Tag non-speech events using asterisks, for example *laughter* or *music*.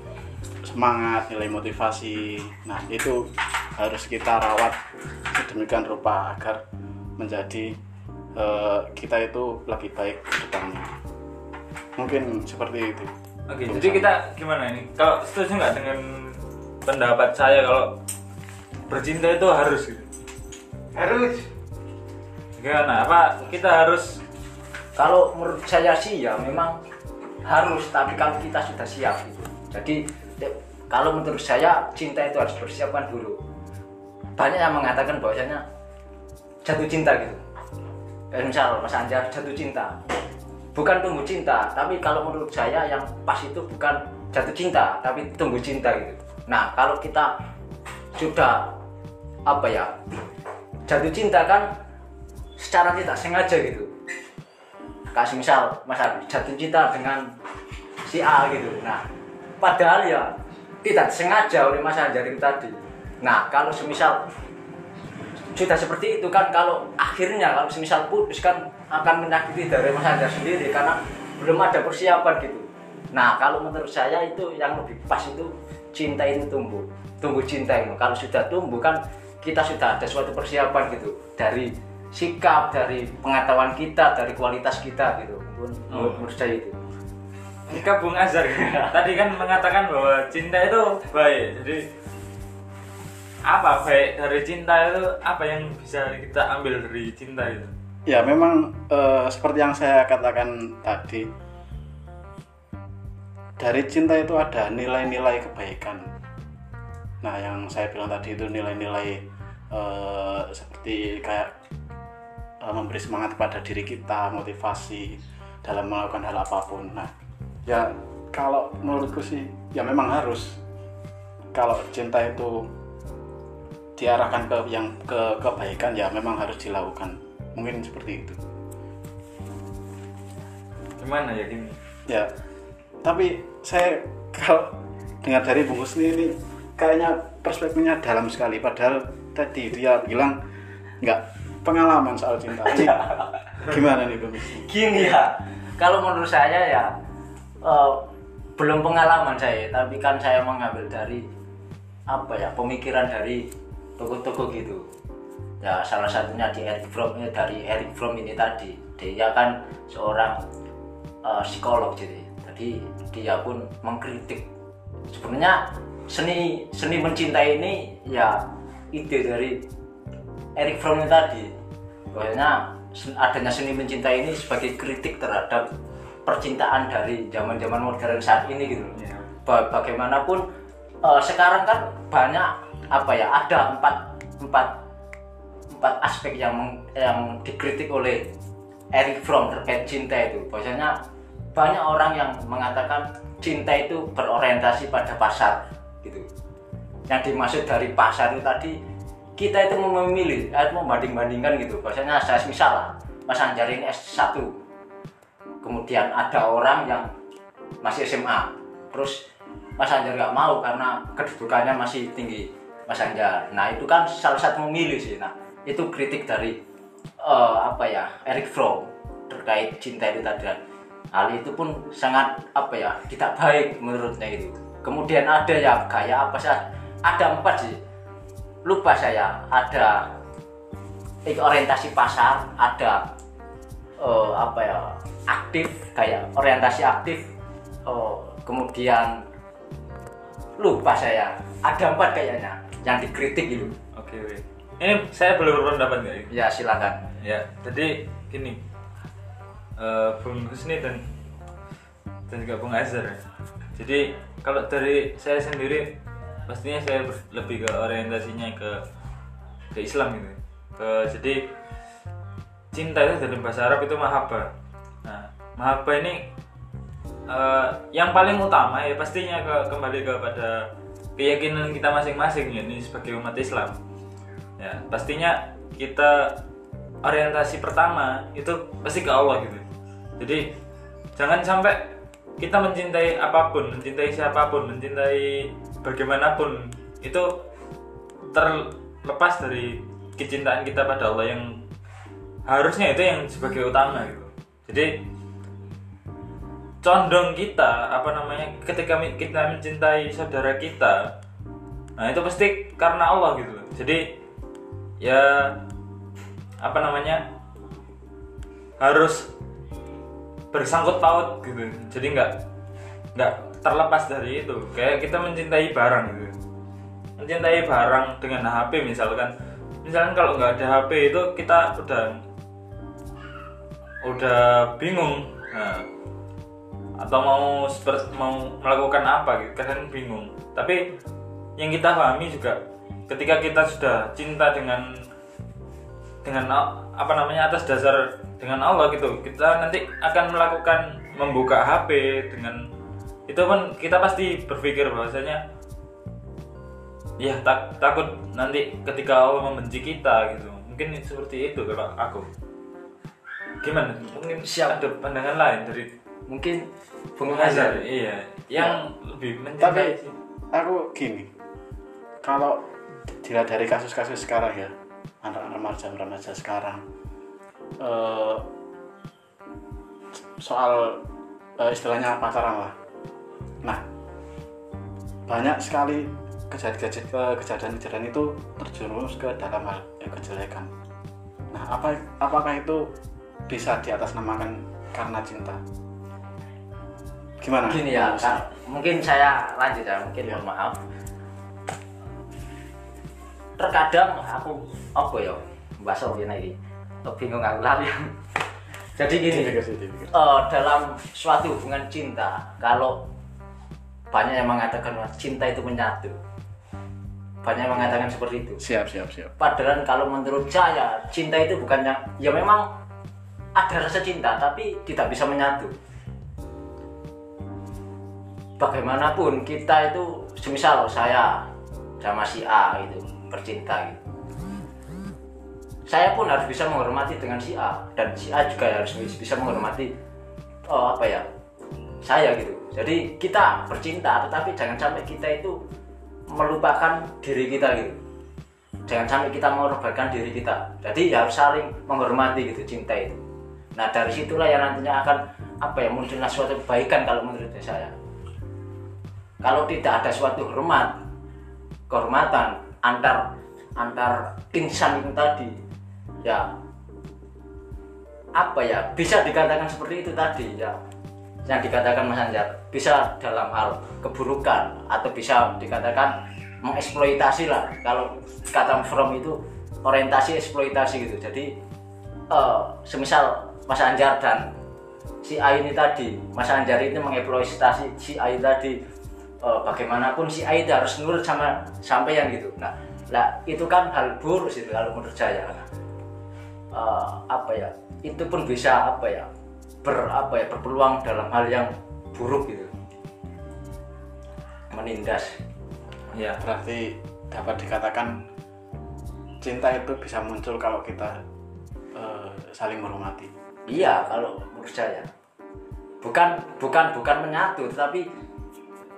semangat, nilai motivasi. Nah, itu harus kita rawat sedemikian rupa agar menjadi eh, kita itu lebih baik ke depannya. Mungkin seperti itu. Oke, jadi kita gimana ini? Kalau setuju nggak dengan pendapat saya kalau bercinta itu harus gitu? Harus. Gimana? Apa kita harus kalau menurut saya sih ya memang harus tapi kalau kita sudah siap gitu. Jadi kalau menurut saya cinta itu harus persiapkan dulu. Banyak yang mengatakan bahwasanya jatuh cinta gitu. Eh, misal Mas Anjar jatuh cinta. Bukan tumbuh cinta tapi kalau menurut saya yang pas itu bukan jatuh cinta tapi tumbuh cinta gitu. Nah kalau kita sudah apa ya jatuh cinta kan secara tidak sengaja gitu. Kasih misal Mas Abi jatuh cinta dengan si A gitu. Nah padahal ya tidak sengaja oleh Mas Anjar itu tadi. Nah kalau semisal sudah seperti itu kan kalau akhirnya kalau semisal putus kan akan menyakiti dari Mas Anjar sendiri karena belum ada persiapan gitu. Nah kalau menurut saya itu yang lebih pas itu cinta itu tumbuh. Tumbuh cinta itu. Kalau sudah tumbuh kan kita sudah ada suatu persiapan gitu dari sikap dari pengetahuan kita dari kualitas kita gitu menurut, menurut saya itu Jika Bung Azhar *laughs* tadi kan mengatakan bahwa cinta itu baik. Jadi apa baik dari cinta itu apa yang bisa kita ambil dari cinta itu? Ya, memang eh, seperti yang saya katakan tadi dari cinta itu ada nilai-nilai kebaikan. Nah, yang saya bilang tadi itu nilai-nilai eh, seperti kayak eh, memberi semangat kepada diri kita, motivasi dalam melakukan hal apa pun. Nah, ya kalau menurutku sih ya memang harus kalau cinta itu diarahkan ke yang ke kebaikan ya memang harus dilakukan. Mungkin seperti itu. Gimana ya gini? Ya, tapi saya kalau dengar dari Bung Husni ini kayaknya perspektifnya dalam sekali. Padahal tadi dia bilang nggak pengalaman soal cinta. Ini gimana nih Bung Husni? gini ya kalau menurut saya ya eh, belum pengalaman saya tapi kan saya mengambil dari apa ya pemikiran dari toko-toko gitu ya salah satunya di Eric Fromm eh, dari Eric Fromm ini tadi dia kan seorang eh, psikolog jadi jadi dia pun mengkritik sebenarnya seni seni mencintai ini ya ide dari Eric Fromm tadi. Bahwasanya sen- adanya seni mencintai ini sebagai kritik terhadap percintaan dari zaman-zaman modern saat ini gitu. Ba- bagaimanapun eh, sekarang kan banyak apa ya ada empat empat empat aspek yang yang dikritik oleh Eric Fromm terkait cinta itu. Bahwasanya banyak orang yang mengatakan cinta itu berorientasi pada pasar gitu. Yang dimaksud dari pasar itu tadi kita itu memilih eh, membanding-bandingkan gitu. Bahwasanya saya misal lah Mas Anjar ini S1 kemudian ada orang yang masih SMA terus Mas Anjar nggak mau karena kedudukannya masih tinggi Mas Anjar. Nah itu kan salah satu memilih sih. Nah itu kritik dari eh, apa ya Eric Fromm terkait cinta itu tadi. Hal itu pun sangat apa ya tidak baik menurutnya itu kemudian ada ya gaya apa sih? Ada empat sih. Lupa saya. Ada orientasi pasar ada eh, apa ya aktif kayak orientasi aktif. Oh, kemudian lupa saya. Ada empat kayaknya yang dikritik gitu. Oke, oke. Ini saya belum berpendapat nggak? ya silakan. Ya, jadi gini, eh Bung Husni dan dan juga Bung Azhar. Jadi kalau dari saya sendiri, pastinya saya lebih ke orientasinya ke ke Islam gitu. Ke jadi cinta itu dari bahasa Arab itu mahabbah. Nah, mahabbah ini eh, yang paling utama ya pastinya ke, kembali kepada keyakinan kita masing-masing ya ini sebagai umat Islam ya pastinya kita orientasi pertama itu pasti ke Allah gitu jadi jangan sampai kita mencintai apa pun mencintai siapa pun mencintai bagaimanapun itu terlepas dari kecintaan kita pada Allah yang harusnya itu yang sebagai utama gitu. Jadi condong kita apa namanya ketika kita mencintai saudara kita nah itu pasti karena Allah gitu jadi ya apa namanya harus bersangkut paut gitu. Jadi nggak nggak terlepas dari itu. Kayak kita mencintai barang gitu. Mencintai barang dengan HP misalkan. Misalkan kalau nggak ada HP itu kita udah udah bingung. Nah, atau mau seper- mau melakukan apa gitu kadang bingung. Tapi yang kita pahami juga ketika kita sudah cinta dengan dengan apa namanya atas dasar dengan Allah gitu. Kita nanti akan melakukan membuka HP dengan itu pun kita pasti berpikir bahwasanya ya tak, takut nanti ketika Allah membenci kita gitu. Mungkin seperti itu kalau aku. Gimana? Mungkin Siap. ada pandangan lain dari mungkin Azhar. Iya. Yang lebih tapi mencintai sih. aku gini kalau dilihat dari kasus-kasus sekarang ya anak-anak remaja remaja sekarang eh, soal eh, istilahnya pacaran lah. Nah banyak sekali kejadian-kejadian kejadian-kejadian itu terjerumus ke dalam hal eh, kejelekan. Nah apa apakah itu bisa diatasnamakan karena cinta? Gimana? Gini ya Kak. mungkin saya lanjut ya mungkin mohon maaf. Terkadang aku apa ya bahasa ini Oh, bingung aku lali *laughs* jadi gini eh, dalam suatu hubungan cinta kalau banyak yang mengatakan bahwa cinta itu menyatu banyak yang mengatakan seperti itu siap siap siap Padahal kalau menurut saya cinta itu bukan yang ya memang ada rasa cinta tapi tidak bisa menyatu. Bagaimanapun kita itu semisal saya sama si A gitu bercinta gitu. Saya pun harus bisa menghormati dengan si A dan si A juga harus bisa menghormati oh, apa ya saya gitu. Jadi kita bercinta tetapi jangan sampai kita itu melupakan diri kita gitu. Jangan sampai kita mengorbankan diri kita. Jadi harus saling menghormati gitu cinta itu. Nah dari situlah yang nantinya akan apa ya munculnya suatu kebaikan kalau menurut saya. Kalau tidak ada suatu hormat kehormatan antar antar insan itu tadi ya. Apa ya? Bisa dikatakan seperti itu tadi ya. Yang dikatakan Mas Anjar bisa dalam hal keburukan atau bisa dikatakan mengeksploitasi lah. Kalau kata from itu orientasi eksploitasi gitu. Jadi eh, semisal Mas Anjar dan si A ini tadi Mas Anjar ini mengeksploitasi si A ini tadi eh, bagaimanapun si A harus nurut sama sampeyan gitu. Nah lah itu kan hal buruk sih kalau menurut saya Eh, apa ya itu pun bisa apa ya ber apa ya berpeluang dalam hal yang buruk gitu. Menindas. Ya berarti dapat dikatakan cinta itu bisa muncul kalau kita eh, saling menghormati. Iya kalau menurut saya. Bukan bukan bukan menyatu tetapi